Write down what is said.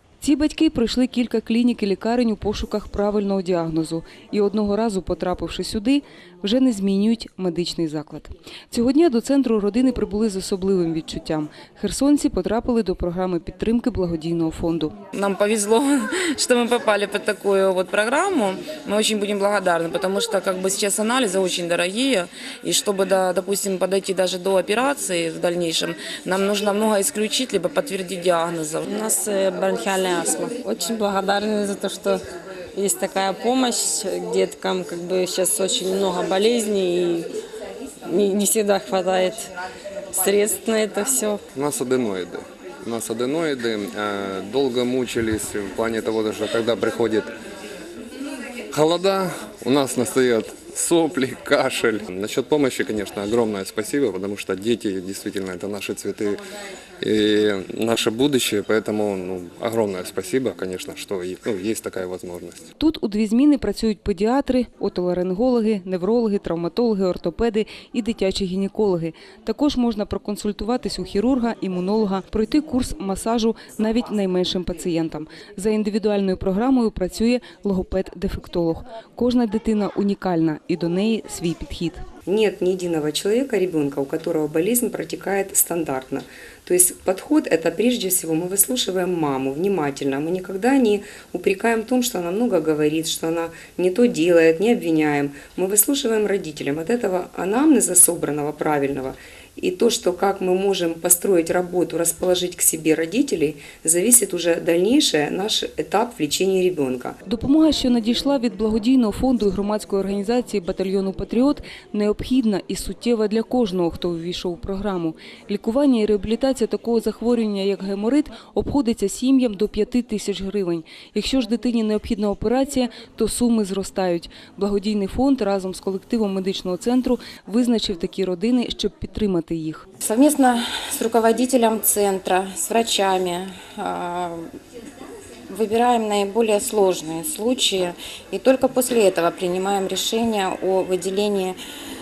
Ці батьки пройшли кілька клінік і лікарень у пошуках правильного діагнозу і одного разу, потрапивши сюди, вже не змінюють медичний заклад. Цього дня до центру родини прибули з особливим відчуттям. Херсонці потрапили до програми підтримки благодійного фонду. Нам повезло, що ми потрапили під таку от програму. Ми дуже будемо благодарні, тому що как бы, аналізи дуже дорогі. І щоб, допустим, підійти навіть до операції в дальнейшем, нам потрібно багато исключить, либо підтвердити діагнози. У нас э, бронхіальна астма. Очень благодарны за то, что есть такая помощь деткам. Как бы сейчас очень много болезней и не, не всегда хватает средств на это все. У нас аденоиды. У нас аденоиды. Э, Долго мучились в плане того, что когда приходит холода, у нас настает сопли, кашель. Насчет помощи, конечно, огромное спасибо, потому что дети действительно это наши цветы и наше будущее, поэтому ну, огромное спасибо, конечно, что ну, есть такая возможность. Тут у дві зміни працюють педіатри, отоларингологи, неврологи, травматологи, ортопеди і дитячі гінекологи. Також можна проконсультуватись у хірурга, імунолога, пройти курс масажу навіть найменшим пацієнтам. За індивідуальною програмою працює логопед-дефектолог. Кожна дитина унікальна і до неї свій підхід. Нет ни единого человека, ребенка, у которого болезнь протекает стандартно. То есть подход – это прежде всего мы выслушиваем маму внимательно. Мы никогда не упрекаем в том, что она много говорит, что она не то делает, не обвиняем. Мы выслушиваем родителям. От этого анамнеза собранного, правильного, и то, что как мы можем построить работу, расположить к себе родителей, зависит уже дальнейший наш этап в лечении ребенка. Допомога, що надійшла від благодійного фонду і громадської організації батальйону Патріот, необхідна і суттєва для кожного, хто увійшов у програму. Лікування і реабілітація такого захворювання, як геморит, обходиться сім'ям до 5 тисяч гривень. Якщо ж дитині необхідна операція, то суми зростають. Благодійний фонд разом з колективом медичного центру визначив такі родини, щоб підтримати підтримати їх. Совместно з руководителем центру, з врачами. Выбираем наиболее сложные случаи и только после этого принимаем решение о выделении